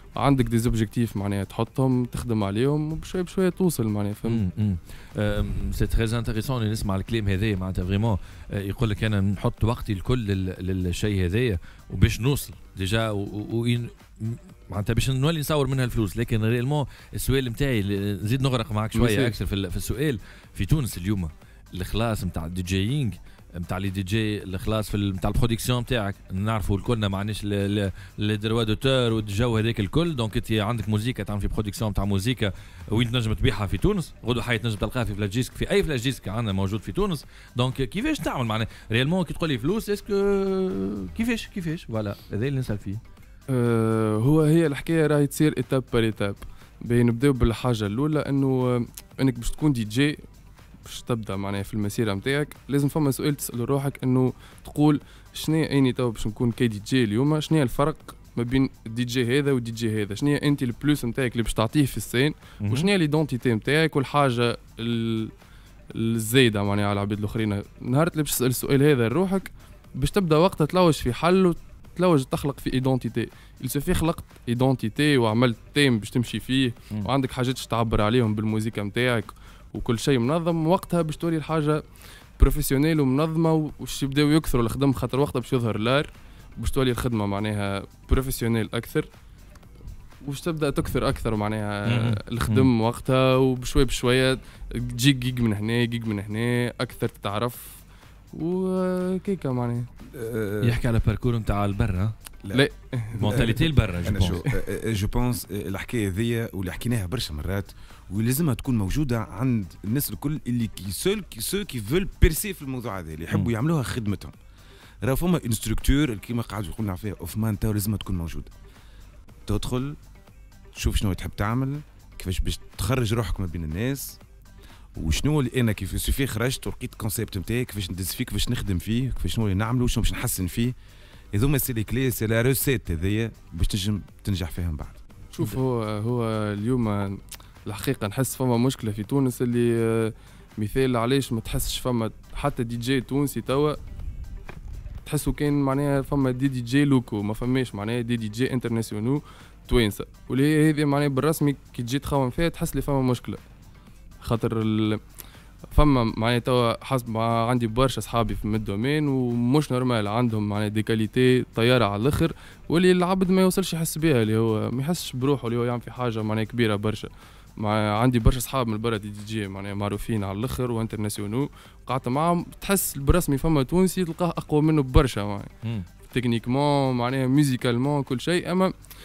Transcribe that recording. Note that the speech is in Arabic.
عندك دي زوبجيكتيف معناها تحطهم تخدم عليهم وبشوية بشوية توصل معناها فهمت؟ سي تري انتريسون اللي نسمع الكلام هذايا معناتها فريمون يقول لك أنا نحط وقتي الكل لل- للشيء هذايا وباش نوصل. ديجا معناتها باش نولي نصور منها الفلوس لكن ريالمون السؤال نتاعي نزيد نغرق معك شوية. أكثر في, ال- في السؤال. في تونس اليوم الخلاص نتاع الدي جيينغ نتاع لي دي جي الخلاص في نتاع البرودكسيون نتاعك نعرفوا الكلنا معناش لي دروا دوتور والجو هذاك الكل. دونك انت عندك موزيكا تعمل في برودكسيون نتاع موزيكا وين تنجم تبيعها في تونس. غدوه حي تنجم تلقاها في فلاش ديسك في أي فلاش ديسك عندنا موجود في تونس. دونك كيفاش تعمل؟ معناها ريالمون كي تقول لي فلوس اسكو كيفاش كيفاش؟ فوالا هذا اللي نسأل فيه. آه، هو هي الحكاية راهي تصير ايتاب بار ايتاب نبداو بالحاجة الأولى إنه آه، إنك باش تكون دي جي باش تبدأ معناها في المسيرة نتاعك لازم فما سؤال تسال روحك إنه تقول شنو أني تو باش نكون كي دي جي اليوم؟ شنو الفرق ما بين الدي جي هذا والدي جي هذا؟ شنو أنت البلوس نتاعك اللي باش تعطيه في السين وشنو هي ليدونتيتي نتاعك والحاجة ال- الزايدة معناها على العباد الآخرين؟ نهار اللي باش تسأل السؤال هذا لروحك باش تبدأ وقتها تلوج في حل وتلوج تخلق في ايدونتيتي السوفي خلقت ايدونتيتي وعملت تيم باش تمشي فيه مم. وعندك حاجات باش تعبر عليهم بالموزيكا نتاعك وكل شيء منظم. وقتها باش تولي الحاجة بروفيسيونيل ومنظمة وش يبداو يكثروا الخدم خاطر وقتها باش يظهر لار باش تولي الخدمة معناها بروفيسيونيل أكثر. وش تبدأ تكثر أكثر. معناها الخدم وقتها وبشوي بشوية تجيك جيج من هنا جيج من هنا أكثر تتعرف. وكيكا معناها آه، يحكي على باركور نتاع البرا لا. مونتاليتي البرا أنا شو جو بونس الحكاية هذيا واللي حكيناها برشا مرات ولازمها تكون موجودة عند الناس الكل اللي كي سول كي سو كي فول بيرسي في الموضوع هذا اللي يحبوا. يعملوها خدمتهم. راه فما اون ستركتور كيما قاعد يقولنا فيها أوفمان تو لازمها تكون موجودة. تدخل تشوف شنو تحب تعمل كيفاش باش تخرج روحك ما بين الناس وشنو اللي أنا كيف سوفي خرجت ولقيت كونسيبت نتاعي كيفاش ندز فيه كيفاش نخدم فيه كيفاش شنو اللي نعملو شنو باش نحسن فيه. هذوما سي لي كلي سي لا روسيت هذيا باش تنجم تنجح فيها من بعد. شوف هو هو اليوم الحقيقة نحس فما مشكلة في تونس اللي مثال علاش ما تحسش فما حتى دي جي تونسي توا تحسوا كان معناها فما دي دي جي لوكو ما فماش معناها دي دي جي انترناسيونو توانسه واللي هذه معناها بالرسمي كي تجي تخمم فيها تحس لي فما مشكلة. خاطر ال... فما معناها توا حسب عندي برشا صحابي في الدومين ومش نورمال عندهم معناها دي كاليتي طيارة على الآخر واللي العبد ما يوصلش يحس بها اللي هو ما يحسش بروحه اللي هو يعمل في حاجة معناها كبيرة برشا مع عندي برشا صحاب من برا دي جي معناها معروفين على الآخر وانترناسيونو قعدت معاهم تحس بالرسمي فما تونسي تلقاه أقوى منه برشا معناها. تكنيكمون معناها ميوزيكالمون كل شيء أما